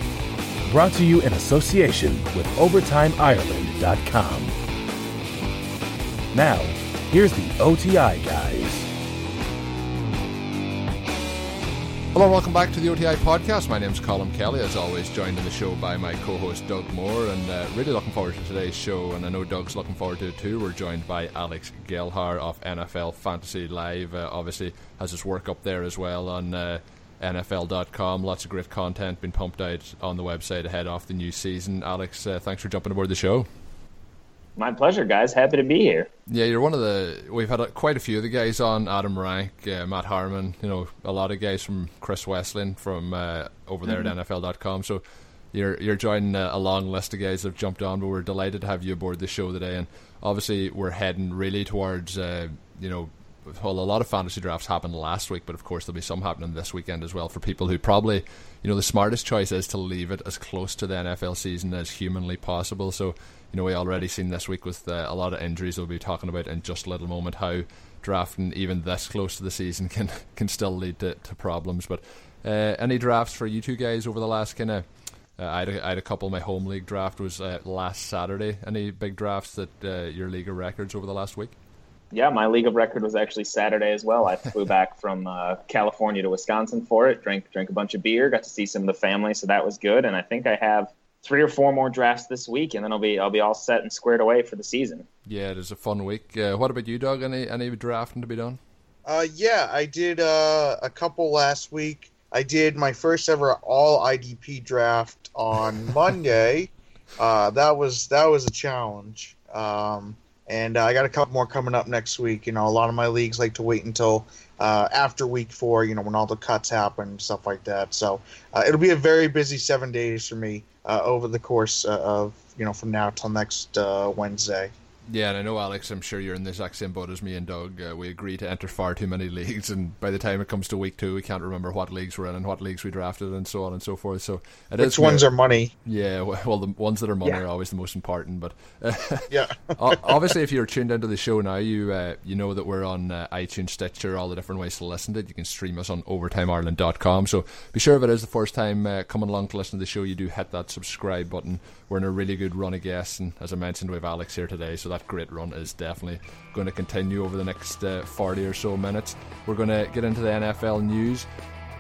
Brought to you in association with OvertimeIreland.com. Now, here's the OTI guys. Hello, welcome back to the OTI podcast. My name is Colin Kelly, as always, joined in the show by my co host Doug Moore, and uh, really looking forward to today's show. And I know Doug's looking forward to it too. We're joined by Alex Gelhar of NFL Fantasy Live. Uh, obviously, has his work up there as well on uh, NFL.com. Lots of great content being pumped out on the website ahead of the new season. Alex, uh, thanks for jumping aboard the show. My pleasure, guys. Happy to be here. Yeah, you're one of the. We've had a, quite a few of the guys on. Adam Rank, uh, Matt Harmon. You know, a lot of guys from Chris Wesseling from uh, over there mm-hmm. at NFL.com. So you're you're joining a, a, long list of guys that have jumped on. But we're delighted to have you aboard the show today. And obviously, we're heading really towards uh, you know well, a lot of fantasy drafts happened last week, but of course there'll be some happening this weekend as well for people who probably, you know, the smartest choice is to leave it as close to the NFL season as humanly possible. So you know, we already seen this week with uh, a lot of injuries we'll be talking about in just a little moment how drafting even this close to the season can can still lead to, to problems. But uh, any drafts for you two guys over the last kind of uh, I, had a, I had a couple. My home league draft was uh, last Saturday. Any big drafts that uh, your league of records over the last week? Yeah, my league of record was actually Saturday as well. I flew back from uh, California to Wisconsin for it. Drank drank a bunch of beer. Got to see some of the family, so that was good. And I think I have three or four more drafts this week, and then I'll be I'll be all set and squared away for the season. Yeah, it is a fun week. Uh, what about you, Doug? Any any drafting to be done? Uh, yeah, I did uh, a couple last week. I did my first ever all IDP draft on Monday. Uh, that was that was a challenge. Um, and uh, I got a couple more coming up next week. You know, a lot of my leagues like to wait until uh, after week four, you know, when all the cuts happen, stuff like that. So uh, it'll be a very busy seven days for me uh, over the course uh, of you know from now till next uh, Wednesday. Yeah, and I know Alex. I'm sure you're in the exact same boat as me and Doug. Uh, we agree to enter far too many leagues, and by the time it comes to week two, we can't remember what leagues we're in and what leagues we drafted, and so on and so forth. So, which ones are money? Yeah, well, the ones that are money yeah. are always the most important. But uh, yeah, obviously, if you're tuned into the show now, you uh, you know that we're on uh, iTunes, Stitcher, all the different ways to listen to it. You can stream us on OvertimeIreland.com. So be sure if it is the first time uh, coming along to listen to the show, you do hit that subscribe button. We're in a really good run of guests, and as I mentioned, we have Alex here today, so that great run is definitely going to continue over the next uh, 40 or so minutes. We're going to get into the NFL news.